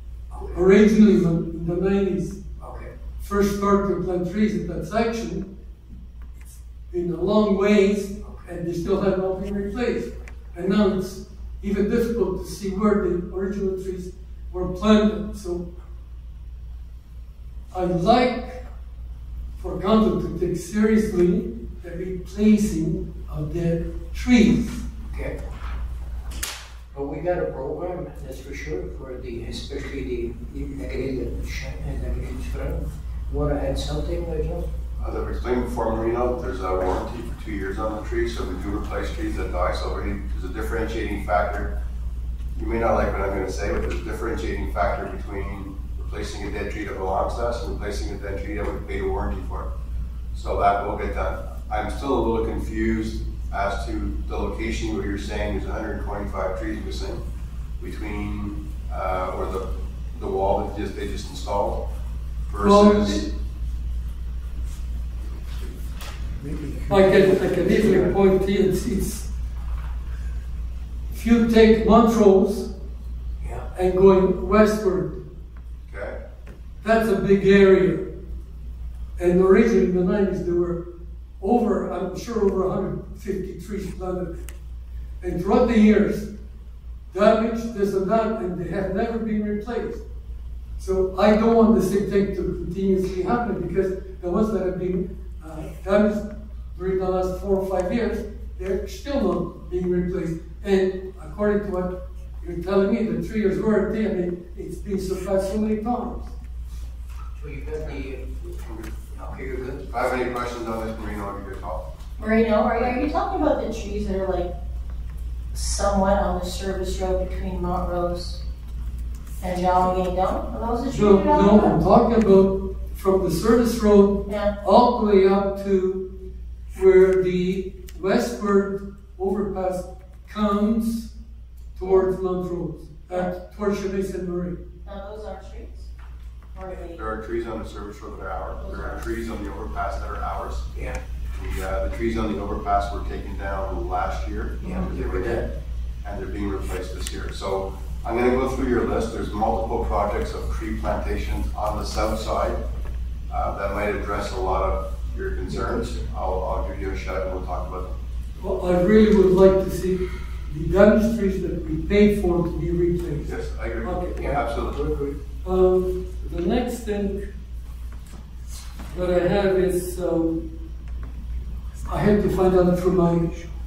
originally in the 90s, Okay, first started to plant trees in that section, been a long ways, and they still have not been replaced. And now it's even difficult to see where the original trees were planted, so I like for council to take seriously the replacing of dead trees. okay. But we got a program, that's for sure, for the, especially the, the and the Grille Front. Want to add something, uh, John? As I've explained before, Marino, there's a warranty for two years on the tree, so we do replace trees that die, so really, there's a differentiating factor. You may not like what I'm gonna say, but there's a differentiating factor between replacing a dead tree that belongs to us and replacing a dead tree that we paid a warranty for. So that will get done. I'm still a little confused as to the location where you're saying there's hundred and twenty-five trees missing between, uh, or the, the wall that just, they just installed Well, versus. I can, I can easily point to it, it's, it's, if you take Montrose Yeah, and going westward, Okay, That's a big area. And originally in the nineties, there were over, I'm sure over hundred and fifty trees planted. And throughout the years, damage, this and that, and they have never been replaced. So I don't want the same thing to continuously happen because the ones that have been uh, damaged during the last four or five years, they're still not being replaced. And according to what you're telling me, the three years warranty, I mean, it's been surpassed so many times. So you got the, uh, okay, you're good. if I have any questions on this, Marino, I'll give you a call. Marino, are you, are you talking about the trees that are like somewhat on the service road between Montrose and John Guédon? Are those the No, streets you're talking no, about? I'm talking about from the service road Yeah. all the way up to where the westward overpass comes towards Montrose, uh, towards Chevet Sainte Marie. Now, those are streets? Or? There are trees on the service road that are ours, there are trees on the overpass that are ours. Yeah. The, uh, the trees on the overpass were taken down last year. Yeah, they were dead. And they're being replaced this year. So I'm gonna go through your list, there's multiple projects of tree plantations on the south side uh, that might address a lot of your concerns. I'll, I'll give you a shout and we'll talk about them. Well, I really would like to see the damaged trees that we paid for to be replaced. Yes, I agree. Okay. Yeah, absolutely. Um, the next thing that I have is, um, I had to find out from my